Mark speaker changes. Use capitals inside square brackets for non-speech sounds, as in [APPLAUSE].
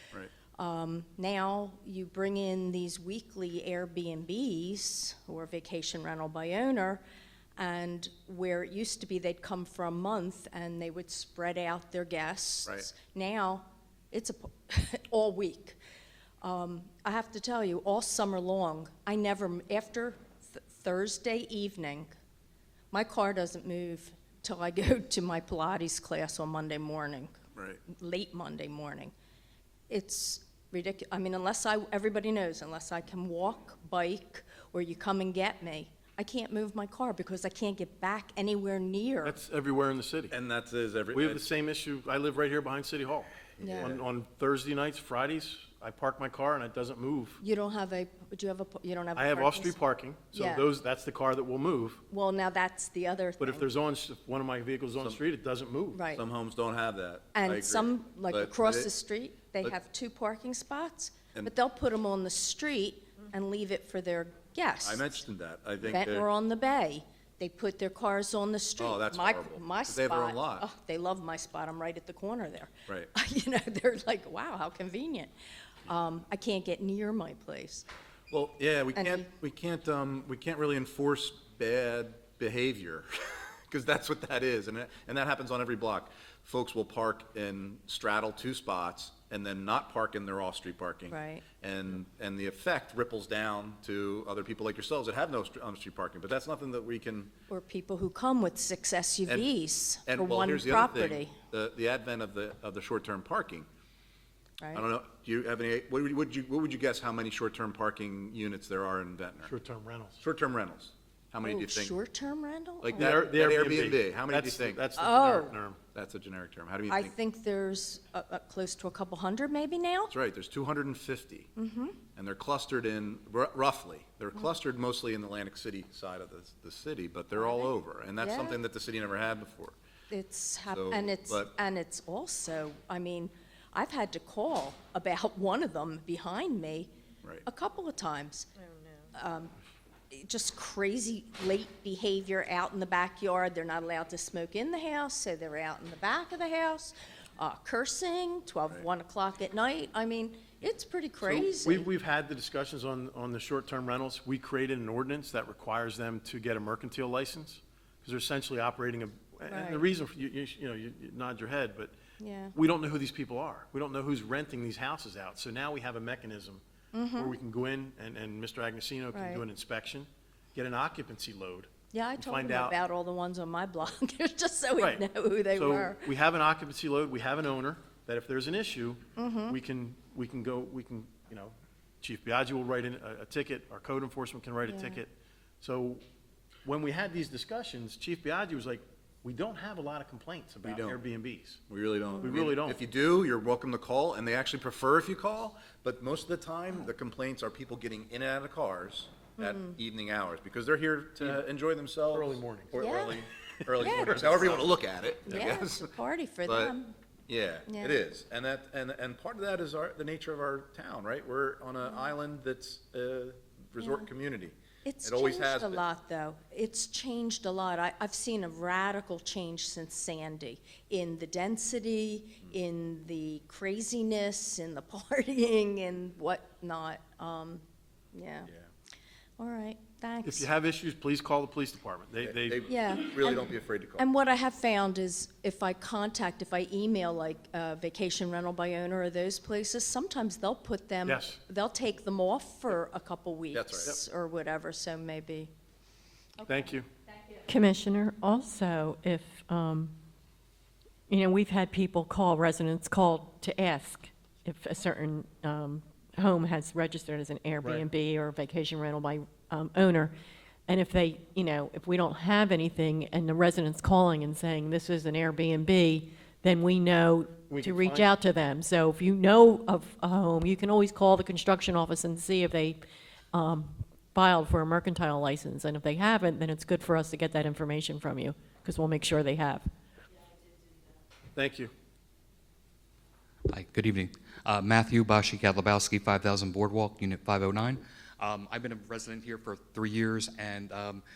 Speaker 1: Right.
Speaker 2: Um, Now, you bring in these weekly Airbnbs or vacation rental by owner, and where it used to be they'd come for a month and they would spread out their guests.
Speaker 1: Right.
Speaker 2: Now, it's a, p- [LAUGHS] all week. Um, I have to tell you, all summer long, I never, m- after th- Thursday evening, my car doesn't move till I go [LAUGHS] to my Pilates class on Monday morning
Speaker 1: Right.
Speaker 2: late Monday morning. It's ridiculous. I mean, unless I, everybody knows, unless I can walk, bike, or you come and get me, I can't move my car because I can't get back anywhere near.
Speaker 3: That's everywhere in the city.
Speaker 1: And that is every.
Speaker 3: We have the same issue. I live right here behind City Hall.
Speaker 2: Yeah.
Speaker 3: On, on Thursday nights, Fridays, I park my car and it doesn't move.
Speaker 2: You don't have a, do you have a, you don't have a
Speaker 3: I have
Speaker 2: parking
Speaker 3: off-street
Speaker 2: sp-
Speaker 3: parking, so
Speaker 2: Yeah.
Speaker 3: those, that's the car that will move.
Speaker 2: Well, now that's the other thing.
Speaker 3: But if there's on, if one of my vehicles on the street, it doesn't move.
Speaker 2: Right.
Speaker 1: Some homes don't have that. I agree.
Speaker 2: And some, like
Speaker 1: But
Speaker 2: across
Speaker 1: it-
Speaker 2: the street, they
Speaker 1: but-
Speaker 2: have two parking spots,
Speaker 1: And-
Speaker 2: but they'll put them on the street and leave it for their guests.
Speaker 1: I mentioned that. I think.
Speaker 2: Ventnor
Speaker 1: they're-
Speaker 2: on the Bay. They put their cars on the street.
Speaker 1: that's
Speaker 2: My-
Speaker 1: horrible,
Speaker 2: My
Speaker 1: 'cause they have their own
Speaker 2: spot-
Speaker 1: lot.
Speaker 2: oh, They love my spot, I'm right at the corner there.
Speaker 1: Right.
Speaker 2: [LAUGHS] You know, they're like, wow, how convenient. Um, I can't get near my place.
Speaker 1: Well, yeah, we
Speaker 2: And
Speaker 1: can't, we can't, um, we can't really enforce bad behavior, [LAUGHS] because that's what that is, and, it- and that happens on every block. Folks will park and straddle two spots, and then not park in their off-street parking.
Speaker 2: Right.
Speaker 1: And, and the effect ripples down to other people like yourselves that have no str- on-street parking, but that's nothing that we can.
Speaker 2: Or people who come with six
Speaker 1: and-
Speaker 2: SUVs
Speaker 1: and,
Speaker 2: for
Speaker 1: well,
Speaker 2: one
Speaker 1: here's the other thing,
Speaker 2: property,
Speaker 1: The, the advent of the, of the short-term parking.
Speaker 2: right?
Speaker 1: I don't know, do you have any, what would you- would you, what would you guess how many short-term parking units there are in Ventnor?
Speaker 3: Short-term rentals.
Speaker 1: Short-term rentals, how many do you think?
Speaker 2: Short-term Oh, rental?
Speaker 1: Like
Speaker 2: Oh.
Speaker 3: The
Speaker 1: that-
Speaker 3: Air- the
Speaker 1: Airbnb, how many do you
Speaker 3: That's-
Speaker 1: think?
Speaker 3: That's the
Speaker 2: Oh.
Speaker 3: generic term.
Speaker 1: That's a generic term, how do you
Speaker 2: I
Speaker 1: think?
Speaker 2: think there's, uh, uh, close to a couple hundred maybe now?
Speaker 1: That's right, there's two hundred and fifty.
Speaker 2: Mm-hmm.
Speaker 1: And they're clustered in, r- roughly, they're clustered mostly in the Atlantic City side of the, the city, but they're all over, and that's
Speaker 2: Yeah.
Speaker 1: something that the city never had before.
Speaker 2: It's hap-
Speaker 1: So,
Speaker 2: and it's
Speaker 1: but-
Speaker 2: and it's also. I mean, I've had to call about [LAUGHS] one of them behind me
Speaker 1: Right.
Speaker 2: a couple of times. Oh no! Um, just crazy late behavior out in the backyard. They're not allowed to smoke in the house, so they're out in the back of the house, uh, cursing 12,
Speaker 1: Right.
Speaker 2: 1 o'clock at night. I mean, it's pretty
Speaker 3: So
Speaker 2: crazy.
Speaker 3: We've, we've had the discussions on, on the short-term rentals. We created an ordinance that requires them to get a mercantile license, because they're essentially operating a, and the
Speaker 2: Right.
Speaker 3: reason, for- you, you, you know, you you nod your head, but
Speaker 2: Yeah.
Speaker 3: we don't know who these people are. We don't know who's renting these houses out. So now we have a mechanism where we can go in, and, and Mr. Agnesino
Speaker 2: Mm-hmm.
Speaker 3: can
Speaker 2: Right.
Speaker 3: do an inspection, get an occupancy load.
Speaker 2: yeah, I
Speaker 3: and
Speaker 2: told them
Speaker 3: find out-
Speaker 2: about all the ones on my [LAUGHS] blog, just so we
Speaker 3: Right.
Speaker 2: know who they were.
Speaker 3: So we have an occupancy load, we have an owner, that if there's an issue,
Speaker 2: Mm-hmm.
Speaker 3: we can, we can go, we can, you know, Chief Biagi will write in a, a ticket, our code enforcement can write a
Speaker 2: Yeah.
Speaker 3: ticket. So when we had these discussions, Chief Biagi was like, we don't have a lot of complaints about
Speaker 1: don't.
Speaker 3: Airbnbs.
Speaker 1: We really don't.
Speaker 3: We
Speaker 1: I mean,
Speaker 3: really don't.
Speaker 1: If you do, you're welcome to call, and they actually prefer if you call, but most of the time, the complaints are people getting in and out of cars at
Speaker 2: Mm-hmm.
Speaker 1: evening hours, because they're here to enjoy themselves.
Speaker 3: Early mornings.
Speaker 1: Or
Speaker 2: Yeah. [LAUGHS]
Speaker 1: early, early
Speaker 2: Yeah.
Speaker 1: mornings, however you want to look at it, I
Speaker 2: Yeah, [LAUGHS]
Speaker 1: guess.
Speaker 2: it's a party for
Speaker 1: But,
Speaker 2: them.
Speaker 1: Yeah,
Speaker 2: Yeah.
Speaker 1: it is, and that, and, and part of that is our, the nature of our town, right? We're on an
Speaker 2: Mm-hmm.
Speaker 1: island that's a resort community.
Speaker 2: It's
Speaker 1: It always
Speaker 2: changed
Speaker 1: has
Speaker 2: a
Speaker 1: been.
Speaker 2: lot, though. It's changed a lot. I, I've seen a radical change since Sandy in the density,
Speaker 1: Hmm.
Speaker 2: in the craziness, in the [LAUGHS] partying, and whatnot. Um, yeah.
Speaker 1: Yeah.
Speaker 2: All right. Thanks.
Speaker 3: If you have issues, please call the police department. They,
Speaker 1: They
Speaker 3: they,
Speaker 2: Yeah.
Speaker 1: really don't be afraid to call.
Speaker 2: And what I have found is if I contact, if I email like uh, vacation rental by owner or those places, sometimes they'll put them,
Speaker 3: Yes.
Speaker 2: they'll take them off for a couple
Speaker 1: right.
Speaker 2: weeks or whatever. So maybe.
Speaker 3: thank you.
Speaker 4: Commissioner, also, if, um, you know, we've had people call, residents call to ask if a certain um, home has registered as an Airbnb or vacation rental by um, owner, and if they, you know, if we don't have anything and the resident's calling and saying this is an Airbnb, then we know
Speaker 3: We
Speaker 4: to
Speaker 3: can
Speaker 4: reach
Speaker 3: find-
Speaker 4: out to them. So if you know of a home, you can always call the construction office and see if they um, filed for a mercantile license, and if they haven't, then it's good for us to get that information from you, because we'll make sure they have.
Speaker 3: Thank you.
Speaker 5: Hi, good evening. Uh, Matthew Bashi Katlebowski, 5000 Boardwalk, Unit 509. Um, I've been a resident here for three years, and um,